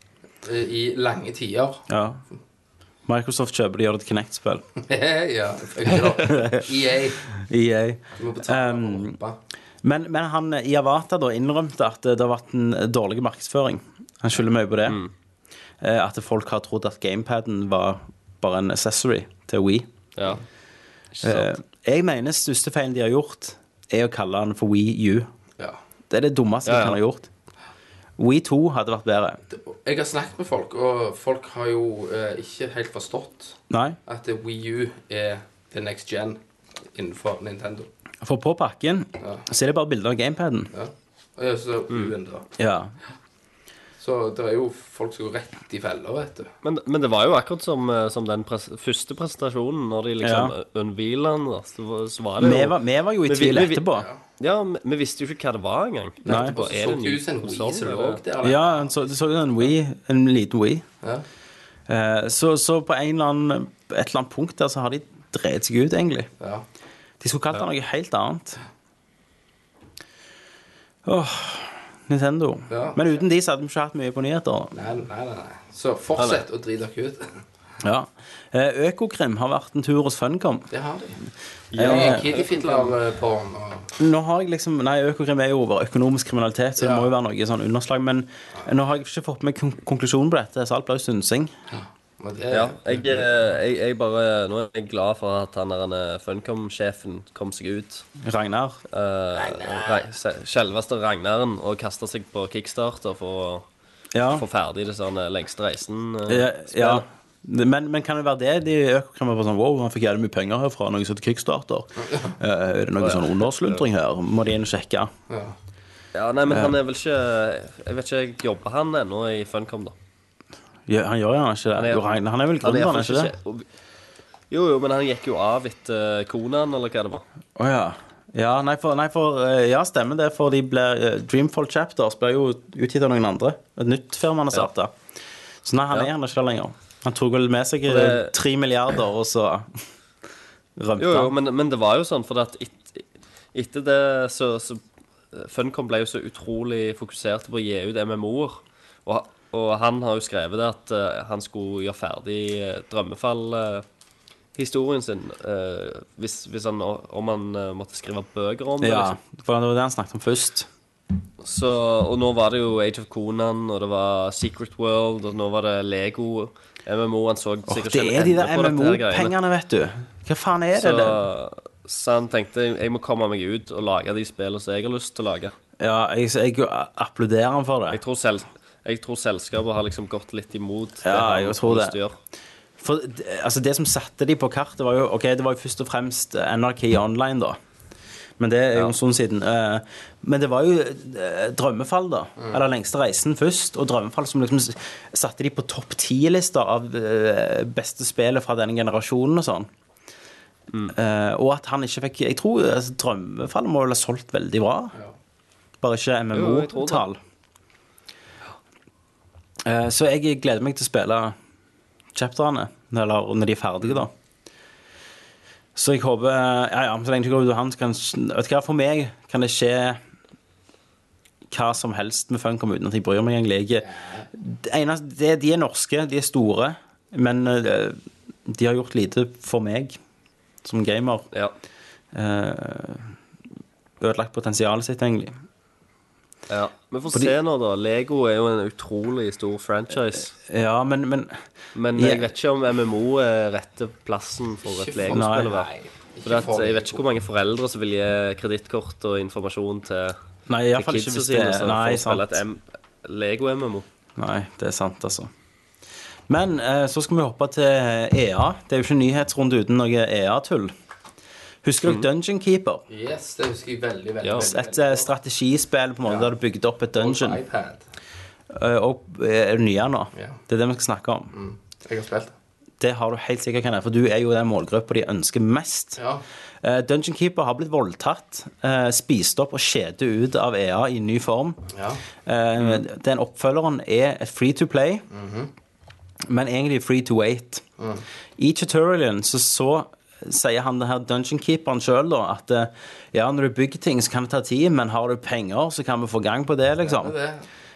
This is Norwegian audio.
eh, I lange tider. ja. Microsoft kjøper det, gjør det til Kinect-spill. ja. selvfølgelig. EA. EA. E Du må betale for å E Um, hoppe. Men, men han eh, Iavata da innrømte at eh, det har vært en dårlig markedsføring. Han skylder mye på det. Mm. Eh, At folk har trodd at gamepaden var bare en accessory til Wii. Ja. Ikke Eh, sant? Jeg mener største feilen de har gjort, er å kalle den for Wii U. Ja. Det er det dummeste Ja, ja. de kan ha gjort. Wii 2 hadde vært bedre. Jeg har snakket med folk, og folk har jo eh, ikke helt forstått Nei. at Wii U er the next gen innenfor Nintendo. For på pakken Ja. så er det bare bilder av gamepaden. Ja. Og jeg så Mm. U-en da. Ja. Så det er jo folk som går rett i feller, vet du. Men, men det var jo akkurat som, eh, som den pres første presentasjonen, når de liksom Ja. ja. unveila den. da, Så, var- så var det Vi jo var, vi var jo i Men vi- tvil men vi- etterpå. Ja, vi, vi visste jo ikke hva det var engang. Nei. Etterpå, Og så er så det det ut som en Wii konsoll, som lå eller? der. Ja, en så, så en Wii, en liten Wii. Ja. Eh, Så, så på en eller annen, et eller annet punkt der så har de drevet seg ut, egentlig. ja. De skulle kalt det noe helt annet. Åh, Nintendo. Ja. Men uten de så hadde vi ikke hatt mye på nyheter. Nei, nei, nei. nei. Så fortsett å drite dere ut. Ja. Eh, Økokrim har vært en tur hos Funcom. Det har de. Eh, Kiddyfidler-porn eh, og nå har jeg liksom Nei, Økokrim er jo over økonomisk kriminalitet, så det Ja. må jo være noe sånn underslag. Men nå har jeg ikke fått med kon konklusjonen på dette, så alt blir jo synsing. og det, Ja, jeg, eh, jeg, jeg bare, nå er jeg glad for at han der han, eh, Funcom-sjefen kom seg ut. Ragnar. Ragnar. Eh, Selveste Ragnaren og kasta seg på kickstarter for å Ja. få ferdig det sånn eh, lengste reisen. eh, ja, ja. spillet. Men, men kan det være det de i Økokrim er bare sånn Wow, han fikk jævlig mye penger her fra noe som heter Kickstarter. Eh, er det noe sånn undersluntring her? Må de inn og sjekke? ja. ja, nei, men han er vel ikke Jeg vet ikke, jobber han ennå i Funcom, da? Ja, han gjør gjerne ikke det. Jo, Ragnar, han er vel gründeren, er ikke det? ikke Jo, jo, men han gikk jo av etter konaen, eller hva det var. Å ja. Ja, nei, for, nei, for eh, Ja, stemmer det, for de ble, eh, Dreamfall Chapters ble jo utgitt av noen andre. Et nytt firma han har starta. Så nei, han Ja. er gjerne ikke der lenger. Han tok vel med seg eh, det- tre milliarder, og så rømte Jo, jo, han. men, men det var jo sånn, for at et, etter det så, så eh, Funcom ble jo så utrolig fokusert på å gi ut MMO-er. Og, ha- og han har jo skrevet det at eh, han skulle gjøre ferdig eh, Drømmefall-historien sin. eh, hvis, hvis han, om han eh, måtte skrive bøker om det. Ja, liksom. for det var det han snakket om først. Så, og nå var det jo Age of Conan, og det var Secret World, og nå var det Lego. MMO, han så Åh, sikkert det ikke en er de ende der på dette her greiene. MMO-pengene, vet du. Hva faen er det? Så, det? så han tenkte jeg må komme meg ut og lage de spillene som jeg har lyst til å lage. Ja, jeg, jeg applauderer han for Jeg det. tror, sel jeg tror selskapet har liksom gått litt imot Ja, han jeg tror har lyst det. til å gjøre. For det- altså, det som satte de på kartet, var jo Ok, det var jo først og fremst eh, NRK Online, da. Men det er jo en stund siden. Eh, Men det var jo eh, Drømmefall, da. Mm. Eller Lengste reisen først. Og Drømmefall som liksom s- satte de på topp ti-lista av eh, beste spillet fra denne generasjonen og sånn. Mm. Eh, og at han ikke fikk Jeg tror altså, Drømmefall må vel ha solgt veldig bra. Bare ikke Jo, jeg tror det. MMO-tall. Eh, så jeg gleder meg til å spille chapterne, eller når de er ferdige, da. Så jeg håper Ja, ja, så lenge det går ut av han, så kan Vet du hva, for meg kan det skje hva som helst med Funcom uten at jeg bryr meg egentlig. Jeg, det eneste, det, de er norske, de er store, men eh, de har gjort lite for meg som gamer. Ja. Eh, ødelagt potensialet sitt, egentlig. Ja. Vi får Fordi- se nå, da. Lego er jo en utrolig stor franchise. Ja, men, men Men Ja. jeg vet ikke om MMO er rette plassen for et Ikke for- Lego-spill Nei. å være. Ikke For at for- jeg vet ikke hvor mange foreldre som vil gi kredittkort og informasjon til, Nei, til iallfall ikke kidsa hvis det sine som Nei, får spille sant. et M- Lego-MMO. Nei, det er sant, altså. Men eh, så skal vi hoppe til EA. Det er jo ikke en nyhetsrunde uten noe EA-tull. Husker dere Dungeon Keeper? Yes, det husker jeg veldig, veldig. Ja, veldig, Et veldig eh, godt. strategispill på en måte der Ja. du bygde opp et dungeon. Og på iPad. Eh, Og eh, er du nye nå? Ja. Det er det vi skal snakke om. Mm. Jeg har spilt. Det har du helt sikkert, Kenneth, for du er jo den målgruppa de ønsker mest. Ja. Eh, Dungeon Keeper har blitt voldtatt, eh, spist opp og skjedet ut av EA i ny form. Ja. Mm. Eh, Den oppfølgeren er et free to play, Mhm. men egentlig free to wait. Mm. I tutorialen så, så sier han det her Dungeon Keeperen sjøl da at eh, ja, når du bygger ting, så kan det ta tid, men har du penger, så kan vi få gang på det, liksom. Det er det.